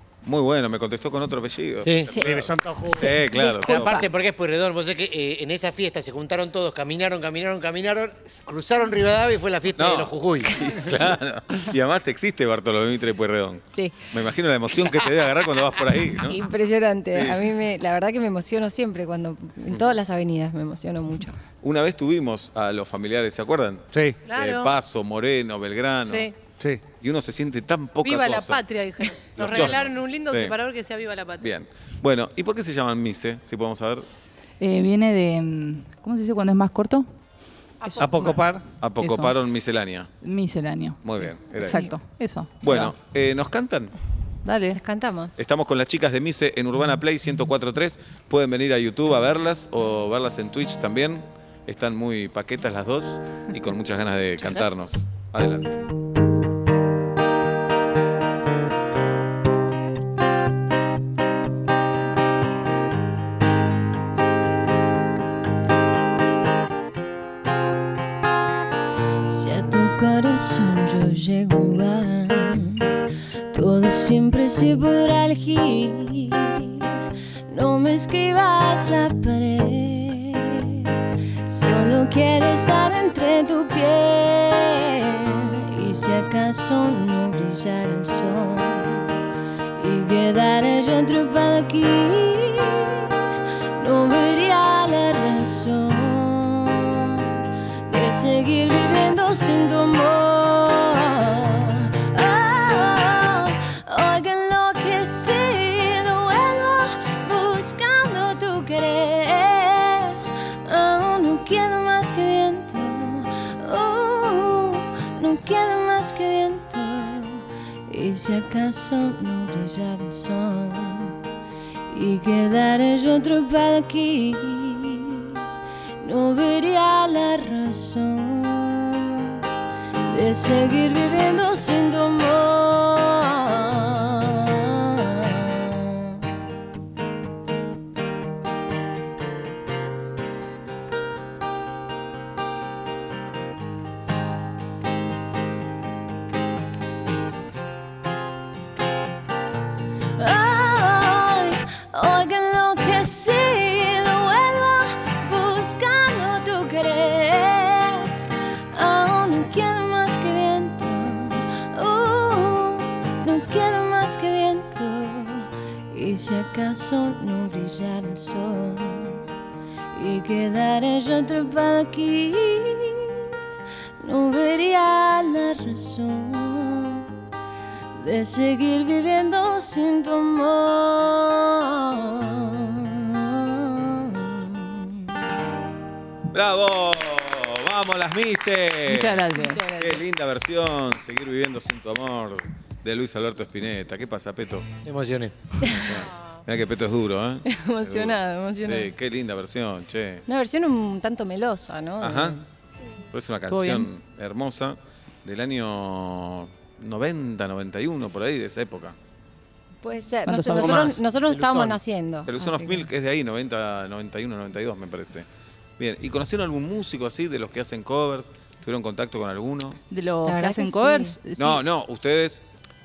Muy bueno, me contestó con otro apellido. Sí. Vive Santa Ju- Sí, claro. Y Disculpa. todo. aparte, porque es Pueyrredón, vos sabés que eh, en esa fiesta se juntaron todos, caminaron, caminaron, caminaron, cruzaron Rivadavia y fue la fiesta No. de los Jujuy. Claro. Y además existe Bartolomé Mitre y Pueyrredón. Sí. Me imagino la emoción que te debe agarrar cuando vas por ahí, ¿no? Impresionante. Sí. Mm. A mí me, la verdad que me emociono siempre cuando en todas las avenidas me emociono mucho. Una vez tuvimos a los familiares, ¿se acuerdan? Sí, Claro. Eh, Paso, Moreno, Belgrano. Sí. sí. Y uno se siente tan poca Viva cosa. la patria, dijeron. Los Nos regalaron chorros. un lindo Sí. separador que sea Viva la patria. Bien. Bueno, ¿y por qué se llaman Mise? Si podemos saber. Eh, viene de. mm, ¿Cómo se dice cuando es más corto? A poco par. Apocoparon Miscelánea. Misceláneo. Muy bien, era eso. Exacto, eso. Bueno, eh, ¿nos cantan? Dale. Les cantamos. Estamos con las chicas de Mise en Urbana Play 1043. Pueden venir a YouTube a verlas o verlas en Twitch también. Están muy paquetas las dos y con muchas ganas de cantarnos. Adelante. Si a tu corazón yo llego a todo siempre se podrá elegir. No me escribas la pared, solo quiero estar entre tu piel. Y si acaso no brillara el sol y quedara yo atrapada aquí, no vería la razón de seguir viviendo sin tu amor. Oh, oigan lo que sí, vuelvo buscando tu querer. Oh, no queda más que viento, Oh, no queda más que viento. Y si acaso no brillara el sol y quedaré yo atrapada aquí no vería la razón de seguir viviendo sin tu amor. Ay, oigan lo que sí, vuelvo buscando tu querer. Aún no queda más que viento, uh, no queda más que viento. Y si acaso no brillara el sol y quedaré yo atrapada aquí, no vería la razón de seguir viviendo sin tu amor. ¡Bravo! ¡Vamos las Mises! Muchas gracias. Qué linda versión, Seguir viviendo sin tu amor, de Luis Alberto Spinetta. ¿Qué pasa, Peto? Me emocioné. Mira que Peto es duro, ¿eh? Emocionado, emocionado. Sí, qué linda versión, che. Una versión un tanto melosa, ¿no? Ajá. Pero es una Estuvo canción hermosa del año 90, 91, por ahí, de esa época. Puede ser. ¿Cuántos Nos- son? nosotros Más. nosotros estábamos Ilusión. naciendo. El Son así of que- Milk es de ahí, 90, 91, 92, me parece. Bien, ¿y conocieron algún músico así de los que hacen covers? ¿Tuvieron contacto con alguno? De La los que verdad hacen que covers. sí. sí. No, no, ustedes